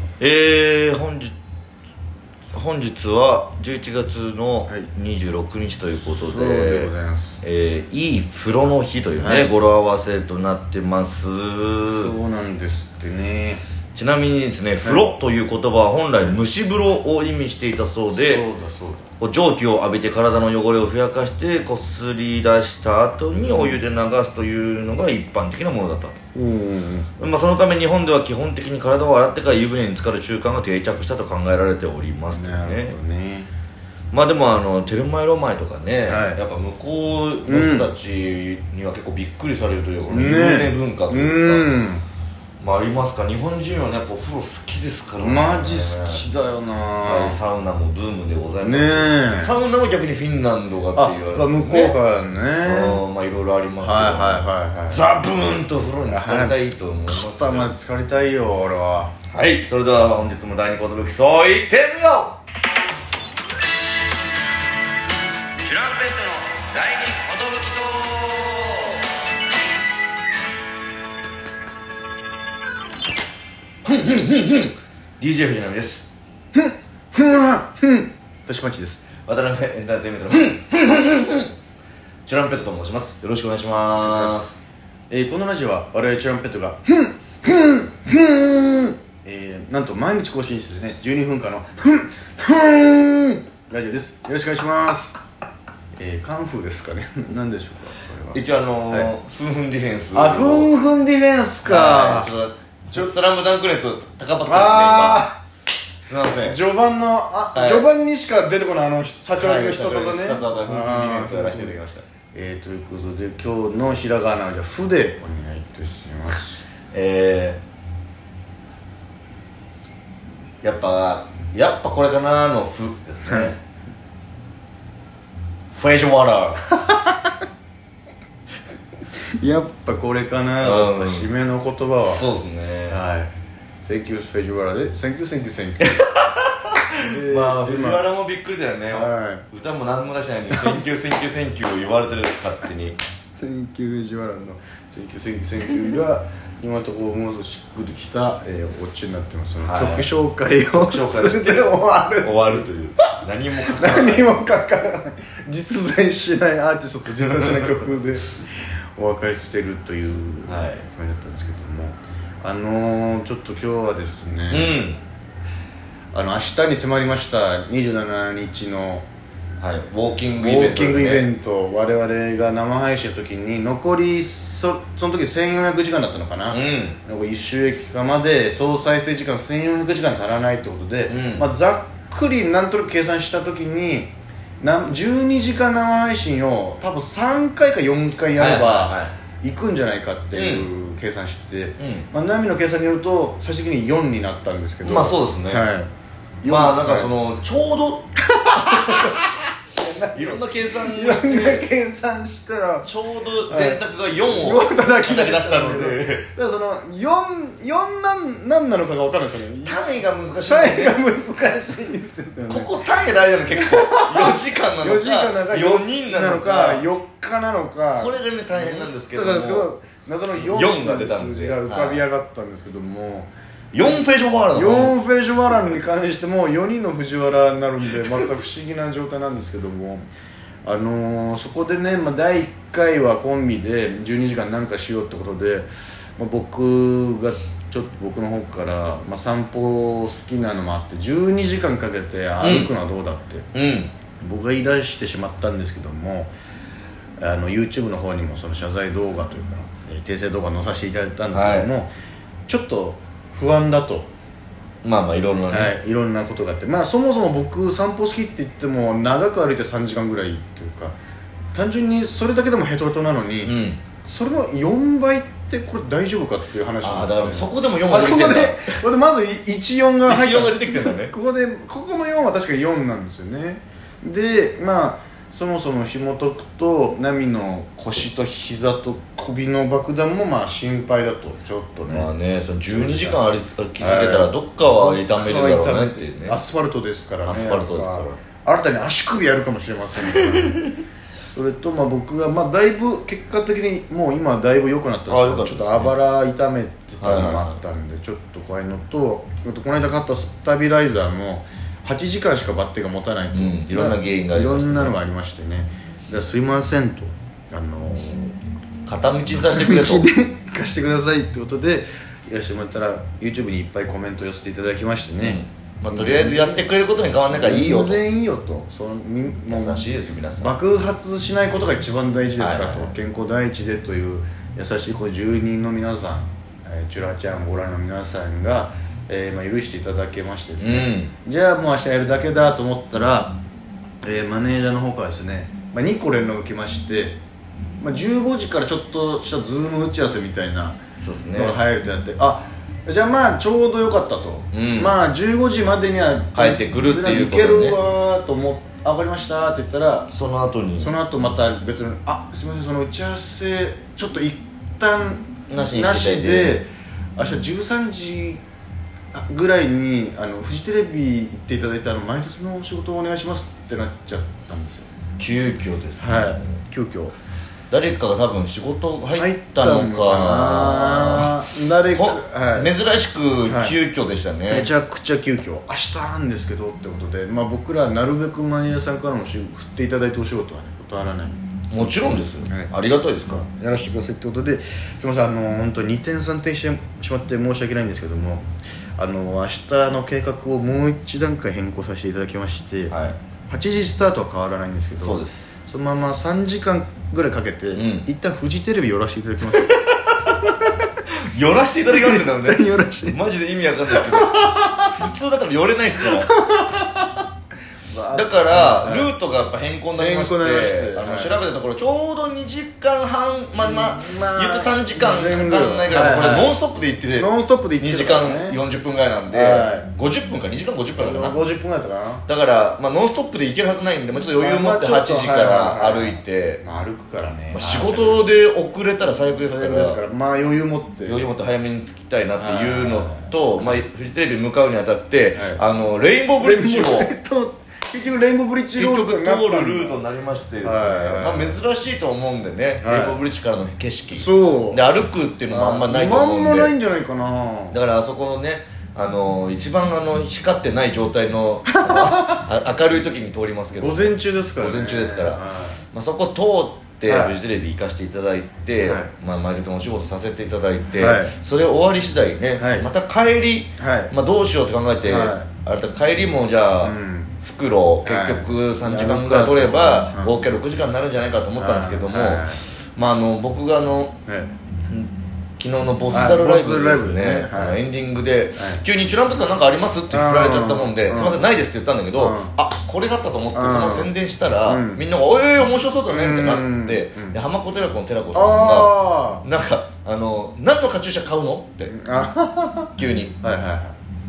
えー、本日本日は11月のはい26日ということそで,、ういでございますえーいい風呂の日というね、はい語呂合わせとなってますそうなんですってねちなみにですね風呂という言葉は本来蒸し風呂を意味していたそうで、そうだそうだこう蒸気を浴びて体の汚れをふやかしてこすり出した後にお湯で流すというのが一般的なものだったとうんまあ、そのため日本では基本的に体を洗ってから湯船に浸かる習慣が定着したと考えられておりますとなるねほどねまあでもあのテルマエロマエとかね、はいやっぱ向こうの人たちには結構びっくりされるというか、この湯船文化とういうか、んまあありますか日本人はねやっぱお風呂好きですからねマジ好きだよなさサウナもブームでございますねえサウナも逆にフィンランドがっあて言われて向こうからねうんまあいろいろありますけど、はいはいはいはいザブーンと風呂に浸かりたいと思いますよ肩まで浸かりたいよ俺ははい、それでは本日も第2コートルキそういってみようチュランペットの第2コトルキそう DJ 藤波ですふんはふん私マッチです渡辺エンターテインメントのチュランペットと申しますよろしくお願いしますえーこのラジオは我々チュランペットが「ふんふんふん」えー、なんと毎日更新してね12分間の「ふんふん」ラジオですよろしくお願いしますえー、カンフーですかね 何でしょうかこれ一応あのーはふんふんディフェンスはあふんふんディフェンスはかいちょっとちょスラムダンク熱を高まってるんで今あすいませんあ序盤のあ、はい序盤にしか出てこないあの桜木の必殺技ね必殺技風あーディフェンスをやらせていただきましたえー、ということで今日のひらがなはじゃあ「ふ」でお願いいたしますえー、やっぱやっぱこれかなの「ふ」ですはいねフレッシュワーターやっぱこれかなうん締めの言葉はそうですねはい。Thank you, フェジュワラで。Thank you, thank you, thank you. まあ藤ラ。原もびっくりだよね、は歌も何も出してないのに「センキューセンキューセンキュー」を言われてる勝手に Thank you, 藤原の Thank you, thank you, thank you が、今のところもうしっくりきた、えー、オチになってますので、はい曲紹介を紹介をそしれてで終わ る。終わるという何も書かない何もかからない。実在しないアーティストと実在しない曲 でお別れしてるというはい決めだったんですけども、あのー、ちょっと今日はですね、 うんあの明日に迫りました27日のはいウォーキンウグイベォーントキングですイベねント、我々が生配信の時に残りそその時1400時間だったのかな、うんなんか一収益化まで総再生時間1400時間足らないってことで、うんまあ、ざっくりなんとなく計算した時になん12時間生配信を多分3回か4回やれはいはいはば行くんじゃないかっていう計算して、まあ、ナミの計算によると最終的に4になったんですけどまあそうですねはい、まあなんかそののちょう どいろんな計算いろんな計算したらちょうど電卓が4をはい叩き出したのでだからその 4, 4なんなんなのかが分かるんですよね単位が難しい単位が難しいんですよこねこ単位大事なの結構4 時間なの4時間なのかか4人なのなか4日なのかこれがね大変なんですけどだからですけもど謎の四4がが出出たたんで数字が浮かび上がったんですけども、 4フェジョワールド4フェージュワランに関しても4人の藤原になるん でまた不思議な状態なんですけどもあのーそこでね、まあ、第1回はコンビで12時間なんかしようってことで、まあ、僕がちょっと僕の方から、まあ、散歩好きなのもあって12時間かけて歩くのはどうだって、うん僕が言い出してしまったんですけどもあの YouTube の方にもその謝罪動画というか、えー訂正動画載させていただいたんですけども、ちょっと不安だと。まあまあいろんなねはい、いろんなことがあってまあそもそも僕散歩好きって言っても長く歩いて3時間ぐらいっていうか単純にそれだけでもヘトヘトなのに、うんそれの4倍ってこれ大丈夫かっていう話ああだからそここでも4あがこ出てこきてんだでこれまず14が入っ14たが出てきてんだねここでここの4は確か4なんですよねでまあそもそも紐解くとナミの腰と膝と首の爆弾もまあ心配だとちょっとね、まあねその12時間歩き続けたらどっかは痛めるだろうねっていうねアスファルトですからねアスファルトですから やっぱ新たに足首やるかもしれませんからそれとまあ僕が、まあ、だいぶ結果的にもう今はだいぶ良くなったんですあけ良かどったちょでっすねとあばら痛めてたのはいはいがはいあったんでちょっと怖いのとあとこの間買ったスタビライザーも8時間しかバッテが持たないと、うんいろんな原因がありましたいろねんなのがありましてねだからすいませんとあの片道にさせてくれと道で 行かしてくださいってことでやらせてもらったら YouTube にいっぱいコメント寄せていただきましてね、まあ、とりあえずやってくれることに変わんないからいいよと全然いいよとそのみんもう優しいです皆さん爆発しないことが一番大事ですからはいと、はいはい健康第一でという優しいこう住人の皆さん、えー、チュラチャンご覧の皆さんが、えーまあ、許していただけましてですね、じゃあもう明日やるだけだと思ったら、えーマネージャーの方からですね、まあ、2個連絡来まして、まあ、15時からちょっとしたズーム打ち合わせみたいなそうですねのが入るとやって、あじゃあまあちょうどよかったと、うんまあ15時までには帰ってくるっていうことけでねるわーと思ってあ分かりましたって言ったらその後にその後また別の「あすみませんその打ち合わせちょっと一旦なしにしていただいてで明日13時ぐらいにあのフジテレビ行っていただいたあの前説の仕事をお願いします」ってなっちゃったんですよ急遽ですね、はい急遽誰かが多分仕事入ったのか入ったのかな誰か、こはい、珍しくはい急遽でしたね、めちゃくちゃ急遽明日なんですけどってことで、まあ、僕らなるべくマネージャーさんからもし振っていただいたお仕事はね断らないもちろんですよ、はいありがたいですからやらせてくださいってことですみませんあの本当二点三点してしまって申し訳ないんですけどもあの明日の計画をもう一段階変更させていただきまして、はい8時スタートは変わらないんですけどそうですそのまま3時間ぐらいかけて、ん一旦フジテレビ寄らせていただきます 寄らせていただきますよ多絶分対ね寄らせてマジで意味わかんないですけど 普通だから寄れないですからだからルートがやっぱ変更になりまして変更になりましてあのはい調べたところちょうど2時間半まあまあまあ言って3時間かかんないぐらはいいはいこれノンストップで行っててノンストップで行2って時たから間ね40分ぐらいなんでは50分か2時間50分だったかな50分ぐらいだったかだからまあノンストップで行けるはずないんでまあちょっと余裕持ってまあま8あちょっと時からはいはいは歩いいてな、まあ、歩くからねまあ仕事で遅れたら最悪ですそかれですかららまあ余裕持って余裕持って早めに着きたいなっていうのとまあフジテレビ向かうにあたってあのレインボーブリッジを 結局レインボーブリッジ結ロー局ド通にるなったんだルートになりましてですね、はいはいはいまあ、珍しいと思うんでね、はいレインボーブリッジからの景色そうで歩くっていうのもあんまないと思うんでまんまないんじゃないかなだからあそこのねあの一番あの光ってない状態のあ明るい時に通りますけど午前中ですから、ね、午前中ですから、はいまあ、そこ通って、はいフジテレビ行かせていただいて、はいまあ、前日もお仕事させていただいて、はいそれ終わり次第ね、はいまた帰り、はいまあ、どうしようって考えて、はあれだ帰りもじゃうあ、ん袋を結はい局3時間ぐらい取れば、うん合計6時間になるんじゃないかと思ったんですけども、はいはいまあ、あの僕があのはい昨日のボスザルラはイブいボスですザルラねイブねはいあのエンディングで、急に「チュランプさんなんかあります?」って振られちゃったもんで「うんすいませんないです」って言ったんだけど、うんあこれだったと思ってうんその宣伝したら、うんみんなが「おいおい面白そうだね」ってなうんって、うんで浜子寺子の寺子さんがあ「なんかあの何のカチューシャ買うの?」ってーあ急にはいはいは